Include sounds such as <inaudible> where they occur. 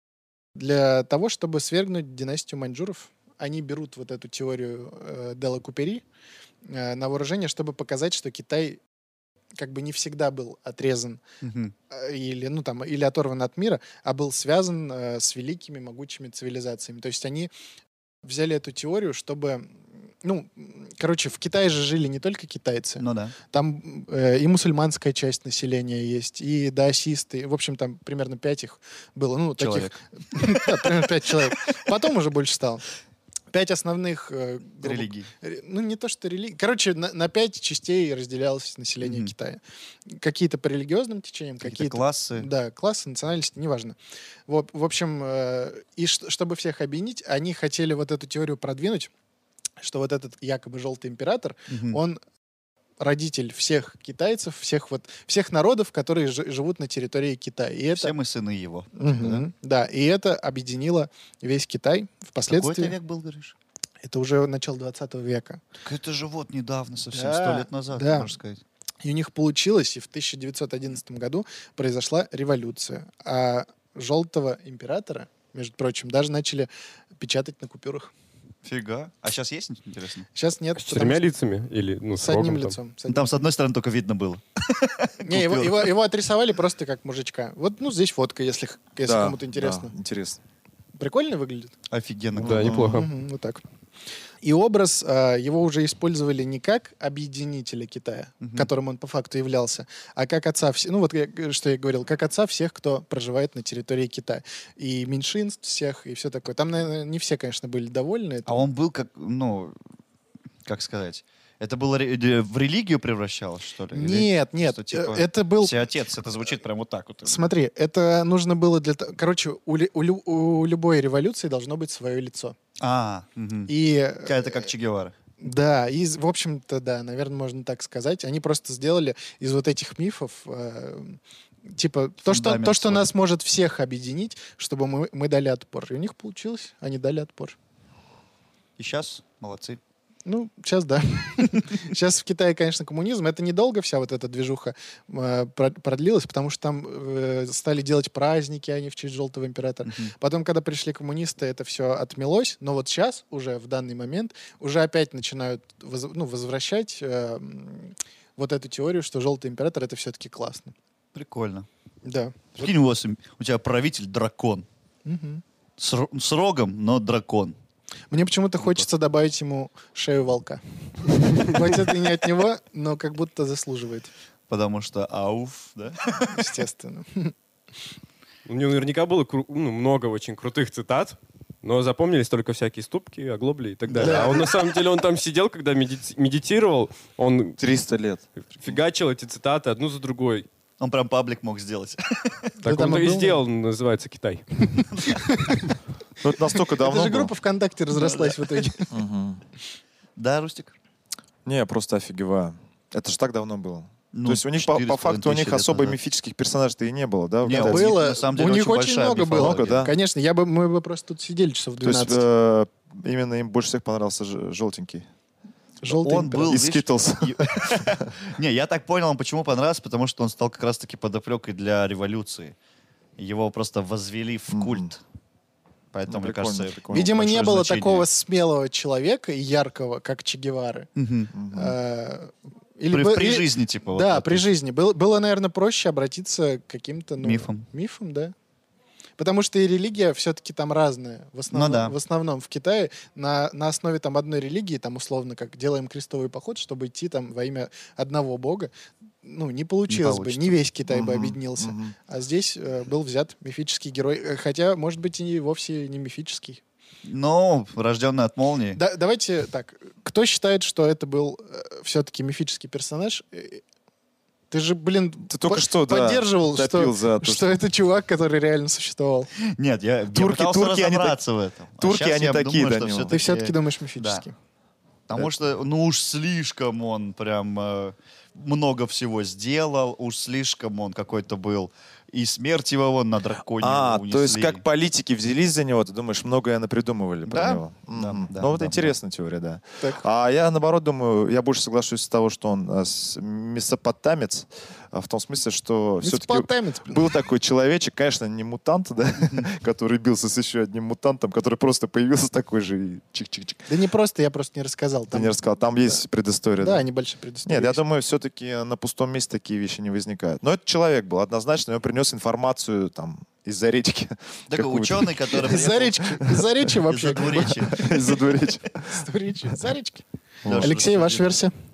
Для того, чтобы свергнуть династию маньчжуров, они берут вот эту теорию э, Дела Купери э, на вооружение, чтобы показать, что Китай как бы не всегда был отрезан э, или, ну, там, или оторван от мира, а был связан э, с великими могучими цивилизациями. То есть они взяли эту теорию, чтобы... м, Ну, м, короче, в Китае же жили не только китайцы, Ну да. там э, и мусульманская часть населения есть, и даосисты. В общем, там примерно пять их было. Ну, Человек. таких. <laughs> Да, примерно пять человек. Потом уже больше стало. Пять основных... э, грубо- Религии. ре- Ну, не то, что религии. Короче, на, на пять частей разделялось население Мгм. Китая. Какие-то по религиозным течениям, Какие-то какие-то... классы. Да, классы, национальности, неважно. Вот, в общем, э, и ш- чтобы всех объединить, они хотели вот эту теорию продвинуть, что вот этот якобы желтый император, Мгм. он родитель всех китайцев, всех вот всех народов, которые жи- живут на территории Китая. И это Все мы сыны его. Мгм. да, и это объединило весь Китай Какой впоследствии. ты век был, говоришь? Это уже начало 20 века. Так это же вот недавно, совсем, Да, сто лет назад, да. можно сказать. И у них получилось, и в 1911 году произошла революция. А желтого императора, между прочим, даже начали печатать на купюрах. Фига. А сейчас есть, интересно? Сейчас нет. С потому четырьмя лицами? Или, что- ну, с, с одним рогом там? лицом. с Ну, одним. Там, с одной стороны, только видно было. Не, его, его, его отрисовали просто как мужичка. Вот, ну, здесь фотка, если, х- если Да, кому-то интересно. да, интересно. Прикольно выглядит? Офигенно. Да, неплохо. Мгм, вот так. И образ, а, его уже использовали не как объединителя Китая, Мгм. которым он по факту являлся, а как отца, вс- ну вот я г- что я говорил, как отца всех, кто проживает на территории Китая. И меньшинств всех, и все такое. Там, наверное, не все, конечно, были довольны. А он был как, ну, как сказать, это было ре- де- в религию превращалось, что ли? Или Нет, нет, что, типа, э, это был... Всеотец, это звучит прям вот так вот. Смотри, это нужно было для того... Короче, у, лю- у лю- у любой революции должно быть свое лицо. А, мгм. И... э, это как Че Гевара. Да, и, в общем-то, да, наверное, можно так сказать. Они просто сделали из вот этих мифов, э, типа, то что, Фундамент то, что свой. нас может всех объединить, чтобы мы, мы дали отпор. И у них получилось, они дали отпор. И сейчас молодцы. Ну, сейчас да. <laughs> Сейчас в Китае, конечно, коммунизм. Это недолго вся вот эта движуха э, про- продлилась, потому что там э, стали делать праздники, они в честь Желтого Императора. Мгм. Потом, когда пришли коммунисты, это все отмелось. Но вот сейчас, уже в данный момент, уже опять начинают воз- ну, возвращать э, м, вот эту теорию, что Желтый Император — это все-таки классно. Прикольно. Да. Прикинь, у вас у тебя правитель дракон. Мгм. С, р- с рогом, но дракон. Мне Ну почему-то хочется добавить ему шею <laughs> волка. Хоть это и не от него, но как будто заслуживает, Потому что ауф, да? <laughs> естественно. У него наверняка было кру- ну, много очень крутых цитат, но запомнились только всякие ступки, оглобли и так далее. Да. А он на самом деле, он <laughs> там сидел, когда медити- медитировал, он 300 лет. фигачил эти цитаты одну за другой. Он прям паблик мог сделать. <laughs> Да Так там он и и было. сделал, называется Китай. Ну, это настолько <laughs> давно Это же было. группа ВКонтакте разрослась в итоге. Мгм. Да, Рустик? Не, я просто офигеваю. Это же так давно было. Ну, То есть у них по, 4,5 по факту у них тысячи лет особо назад. мифических персонажей-то и не было, да? в Не, Китае? у них, Было, на самом у деле, них очень очень большая много было. мифология. да. Конечно, я бы, мы бы просто тут сидели часов То есть 12. э, именно им больше всех понравился ж- желтенький. Желтый э, он император. был, Из видишь, Skittles. Не, я так понял, он почему понравился, потому что он стал как раз-таки подоплекой для революции. Его просто возвели в Мгм. культ. Поэтому, Ну, мне прикольно, кажется... прикольно. Видимо, не большое было значение. такого смелого человека и яркого, как Че Гевары. Мгм. Мгм. Э, или бы- При при или- жизни, типа. вот Да, это. при жизни. Было, было, наверное, проще обратиться к каким-то... ну, Мифам. Мифам, да. Потому что и религия все-таки там разная. В основном, Ну да. в, основном в Китае на, на основе там одной религии, там условно как делаем крестовый поход, чтобы идти там во имя одного бога, ну, не получилось бы, получится. не весь Китай бы Мгм, объединился. мгм. А здесь э, был взят мифический герой, э, хотя, может быть, и вовсе не мифический. Но рожденный от молнии. Да- давайте так. Кто считает, что это был все-таки мифический персонаж? Э, Ты же, блин, Ты только по- что, да, поддерживал, топил что, за то, что что- это чувак, который реально существовал. Нет, я, я Турки- пытался турки, они разобраться в этом. А турки, щас они я такие, думаю, что Данила. Ты всё-таки- все-таки думаешь мифический. Потому что, ну уж слишком он прям э, много всего сделал, уж слишком он какой-то был. И смерть его вон на драконе А, унесли. то есть как политики взялись за него, ты думаешь, многое напридумывали Да, про него. да, Мгм. да, ну вот да, интересная теория, да. Так. А я наоборот думаю, я больше соглашусь с того, что он э, с- месопотамец, а в том Ну, смысле, что типа, все-таки Месопотамец, блин. был такой человечек, конечно, не мутант, да, <laughs> который бился с еще одним мутантом, который просто появился такой же и чик-чик-чик. Да не просто, я просто не рассказал. Ты Там, не рассказал, там есть предыстория. да, да. небольшая предыстория. Нет, я думаю, все-таки на пустом месте такие вещи не возникают. Но этот человек был однозначно, и он принес информацию там из-за речки. Такой какую-то. ученый, который... <laughs> Из-за приехал речки, из-за речи вообще. из-за <laughs> <laughs> двуречия. Из-за двуречья. Из-за речи, из-за речки. Лёша, Алексей, расскажи. ваша версия?